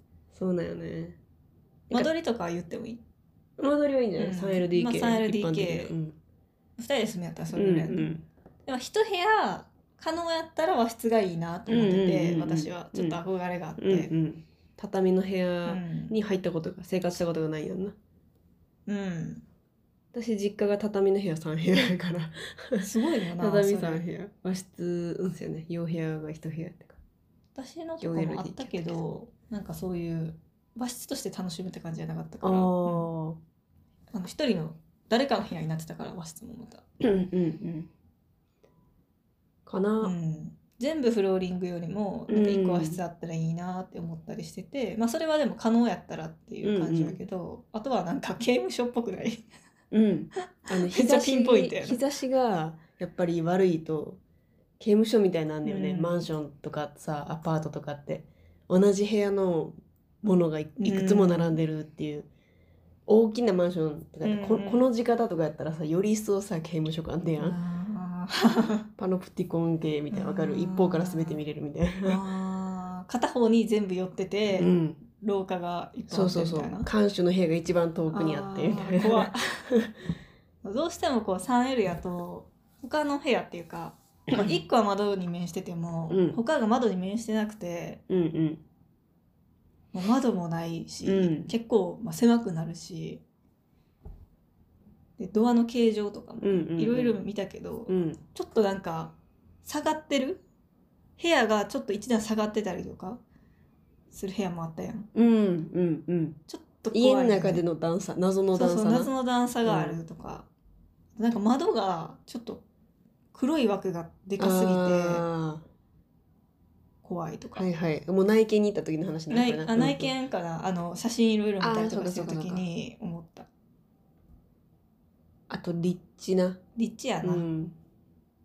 そうだよね間取りとかは言ってもいい間取りはいいんじゃない、うん 3LDK、まあ 3LDK 一般的なうん2人で住むやったらそうんれうぐらいやった、んでも一部屋可能やったら和室がいいなと思ってて、うんうんうんうん私はちょっと憧れがあって、うんうん畳の部う屋んに入ったことが生活したことがないよなうん私実家が畳の部屋3部屋や からすごいよな畳それ3部屋和室うんすよね洋部屋が1部屋ってか私のとこもあったけどなんかそういう和室として楽しむって感じじゃなかったあからうんーあの一人の誰かの部屋になってたから和室もまた、うんうんうんかな、うん全部フローリングよりもなんか一個和室あったらいいなって思ったりしてて、まあそれはでも可能やったらっていう感じだけど、あとはなん か刑務所っぽくないうんあの日めっちゃ差ピしンポイントやな日差しがやっぱり悪いと刑務所みたいになんだよね、うんマンションとかさアパートとかって同じ部屋のものがいいくつも並んでるっていう、大きなマンションとかでこうんうんこの地方とかやったらさより一層さ刑務所感でやん、あパノプティコン系みたいなわかるうん一方から全て見れるみたいな、ー片方に全部寄ってて、うん、廊下が一そ本あうっそてみたういそうな看守の部屋が一番遠くにあってみたあいーな怖っ どうしてもこう 3L やと他の部屋っていうか、 まあ、1個は窓に面してても、うん他が窓に面してなくてうんうんもう窓もないし、うん結構まあ狭くなるしでドアの形状とかもうんうんうんいろいろ見たけど、うんちょっとなんか下がってる部屋がちょっと一段下がってたりとかする部屋もあったやんうんうんうんちょっと怖い家よのね中での段差謎の段差そうそうな夏の段差があるとか、なんか窓がちょっと黒い枠がでかすぎてあ怖いとーか、はいはいもう内見に行った時の話だないあ内うん見かなあの写真いろいろ見たりとかあーしてそうるかそうか時に思ったあと立地な立地やうな、ん